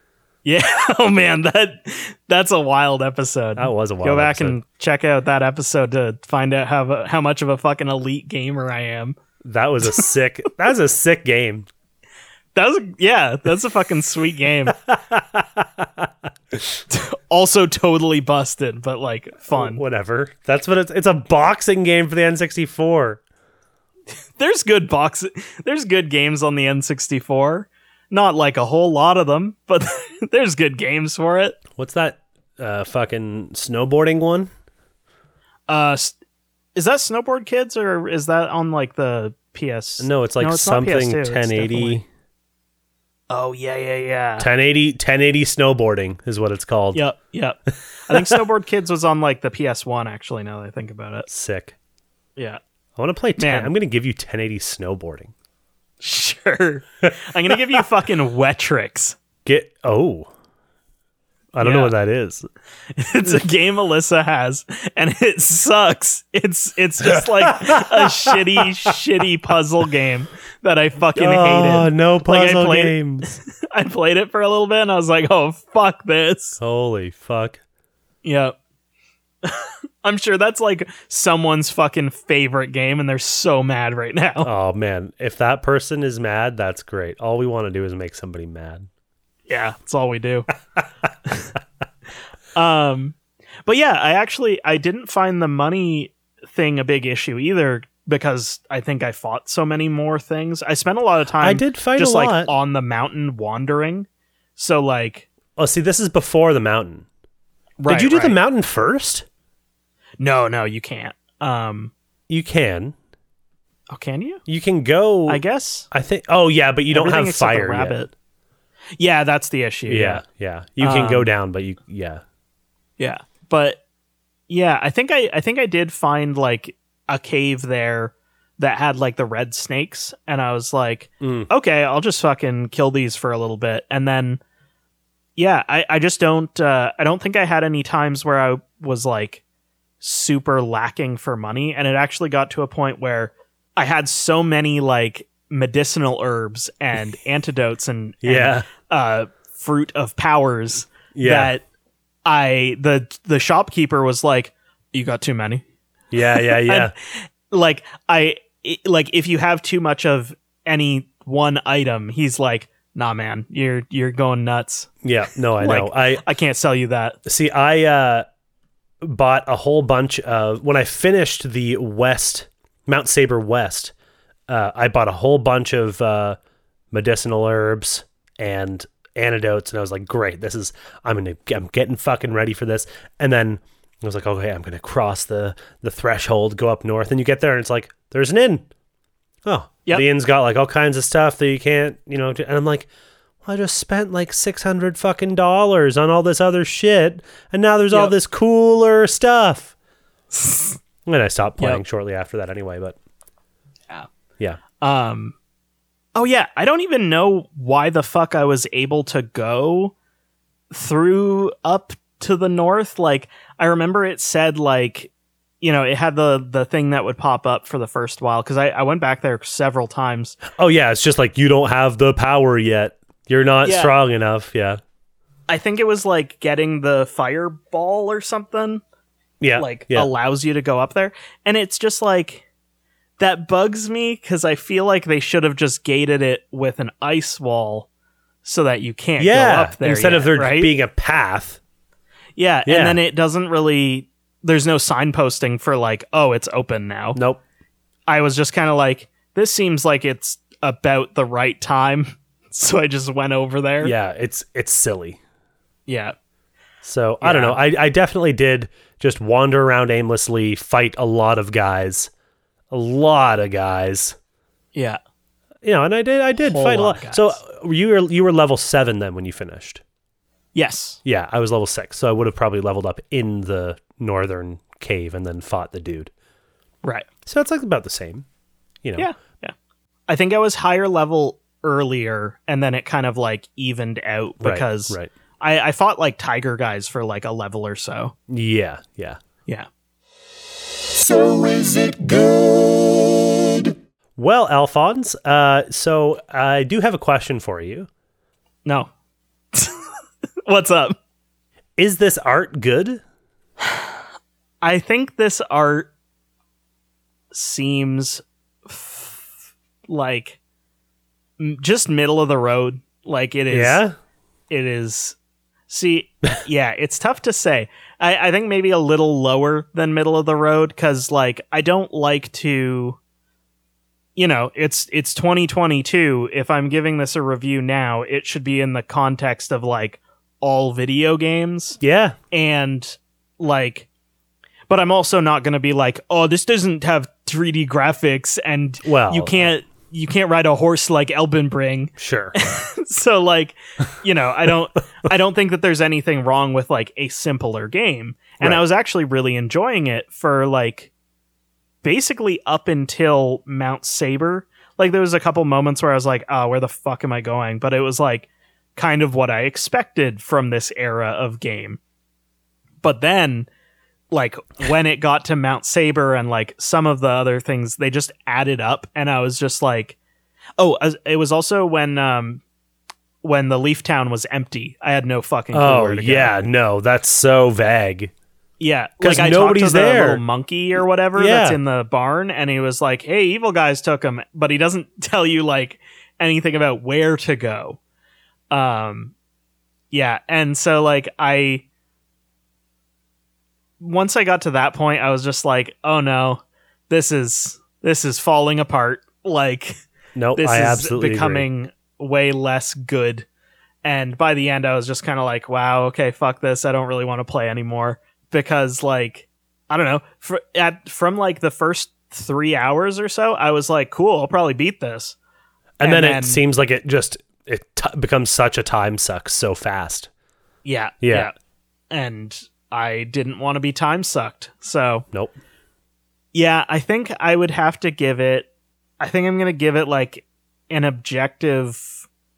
Yeah. Oh man, that that's a wild episode. That was a while. Go back and check out that episode to find out how how much of a fucking elite gamer I am. That was a sick. that was a sick game. That was yeah, that's a fucking sweet game. also totally busted, but like fun. Whatever. That's what it's. It's a boxing game for the N64. There's good box there's good games on the N64. Not like a whole lot of them, but there's good games for it. What's that? Uh, fucking snowboarding one. Uh s- is that Snowboard Kids or is that on like the PS? No, it's like not something PS2, it's 1080, definitely- Oh yeah, yeah, yeah. 1080, 1080 snowboarding is what it's called. Yep, yep. I think Snowboard Kids was on like the PS1 actually now that I think about it. Sick. Yeah. I want to play 10. Man. I'm gonna give you 1080 snowboarding. Sure. I'm gonna give you fucking Wetrix. Get oh. I don't know Yeah. what that is. It's a game Alyssa has, and it sucks. It's it's just like a shitty, shitty puzzle game that I fucking Oh, hated. no I puzzle played- games. I played it for a little bit and I was like, oh fuck this. Holy fuck. Yep. I'm sure that's like someone's fucking favorite game, and they're so mad right now. Oh man, if that person is mad, that's great. All we want to do is make somebody mad. yeah that's all we do um but yeah i actually i didn't find the money thing a big issue either because i think i fought so many more things i spent a lot of time i did fight just a like lot. on the mountain wandering so like oh, see, this is before the mountain. right, did you do the right. mountain first? no no you can't um You can. oh can you You can go. i I, guess think. Oh yeah, but you don't Everything have except the fire yet. rabbit yeah that's the issue Yeah, yeah. You can go Um, down, but you yeah. Yeah. But yeah, I think I I think I did find like a cave there that had like the red snakes and I was like, Mm. okay, I'll just fucking kill these for a little bit and then yeah, I I just don't uh I don't think I had any times where I was like super lacking for money and it actually got to a point where I had so many like medicinal herbs and antidotes and, and, Yeah. uh fruit of powers Yeah. that I the the shopkeeper was like, "You got too many." yeah, yeah, yeah. Like I i- like if you have too much of any one item, he's like, "Nah, man, you're you're going nuts. yeah. No, I know. Like- I I can't sell you that." See, I uh, bought a whole bunch of when I finished the West Mount Saber West. Uh, I bought a whole bunch of uh, medicinal herbs and antidotes, and I was like, "Great, this is I'm gonna I'm getting fucking ready for this." And then I was like, "Okay, I'm gonna cross the the threshold, go up north, and you get there, and it's like there's an inn. Oh, yeah, Yep. the inn's got like all kinds of stuff that you can't, you know." do- And I'm like, I just spent like six hundred fucking dollars on all this other shit, and now there's all Yep. this cooler stuff. and I stopped playing Yep. shortly after that, anyway. But Yeah. yeah, Um Oh yeah, I don't even know why the fuck I was able to go through up to the north. Like I remember it said like you know, it had the the thing that would pop up for the first while because I, I went back there several times. oh yeah, it's just like you don't have the power yet. You're not Yeah. strong enough. Yeah, I think it was like getting the fireball or something yeah, like yeah. allows you to go up there. And it's just like that bugs me because I feel like they should have just gated it with an ice wall so that you can't go yeah, up there. instead of yet, there right? being a path. Yeah, Yeah. and then it doesn't really. There's no signposting for like, oh, it's open now. Nope. I was just kind of like, this seems like it's about the right time, so I just went over there. Yeah, it's it's silly. yeah, So I don't Yeah. know. I I definitely did just wander around aimlessly, fight a lot of guys, a lot of guys. yeah. you know, and I did I did Whole fight a lot, lot. guys. So uh, you were you were level seven then when you finished. Yes. Yeah, I was level six, so I would have probably leveled up in the northern cave and then fought the dude. Right. So it's like about the same, you know. Yeah. Yeah. I think I was higher level earlier, and then it kind of like evened out Right, because right. I, I fought like tiger guys for like a level or so. Yeah, yeah. Yeah. So is it good? Well, Alphonse, uh, so I do have a question for you. No. What's up? Is this art good? I think this art seems f- like m- just middle of the road. Like it is. yeah. It is. See, yeah, it's tough to say. I, I think maybe a little lower than middle of the road because, like, I don't like to. You know, it's it's 2022. If I'm giving this a review now, it should be in the context of like all video games Yeah. and like but i'm also not going to be like oh this doesn't have 3d graphics and Well- you can't you can't ride a horse like elbenbring Sure. so like you know i don't i don't think that there's anything wrong with like a simpler game and Right. i was actually really enjoying it for like basically up until mount saber like there was a couple moments where i was like oh where the fuck am i going but it was like kind of what i expected from this era of game but then like when it got to mount saber and like some of the other things they just added up and i was just like oh as- it was also when um when the leaf town was empty i had no fucking clue oh where to go. yeah, no, that's so vague. yeah 'Cause like, I talked to nobody's the there. little monkey or whatever Yeah. that's in the barn and he was like hey evil guys took him but he doesn't tell you like anything about where to go um yeah and so like i once i got to that point i was just like oh no this is this is falling apart like No, this Oh, I is absolutely agree. becoming way less good and by the end i was just kind of like wow okay fuck this i don't really want to play anymore because like i don't know fr- at, from like the first three hours or so i was like cool i'll probably beat this And, then, and it then- seems like it just it t- becomes such a time suck so fast. yeah Yeah. and i didn't want to be time sucked so Nope. yeah i think i would have to give it i think i'm gonna give it like an objective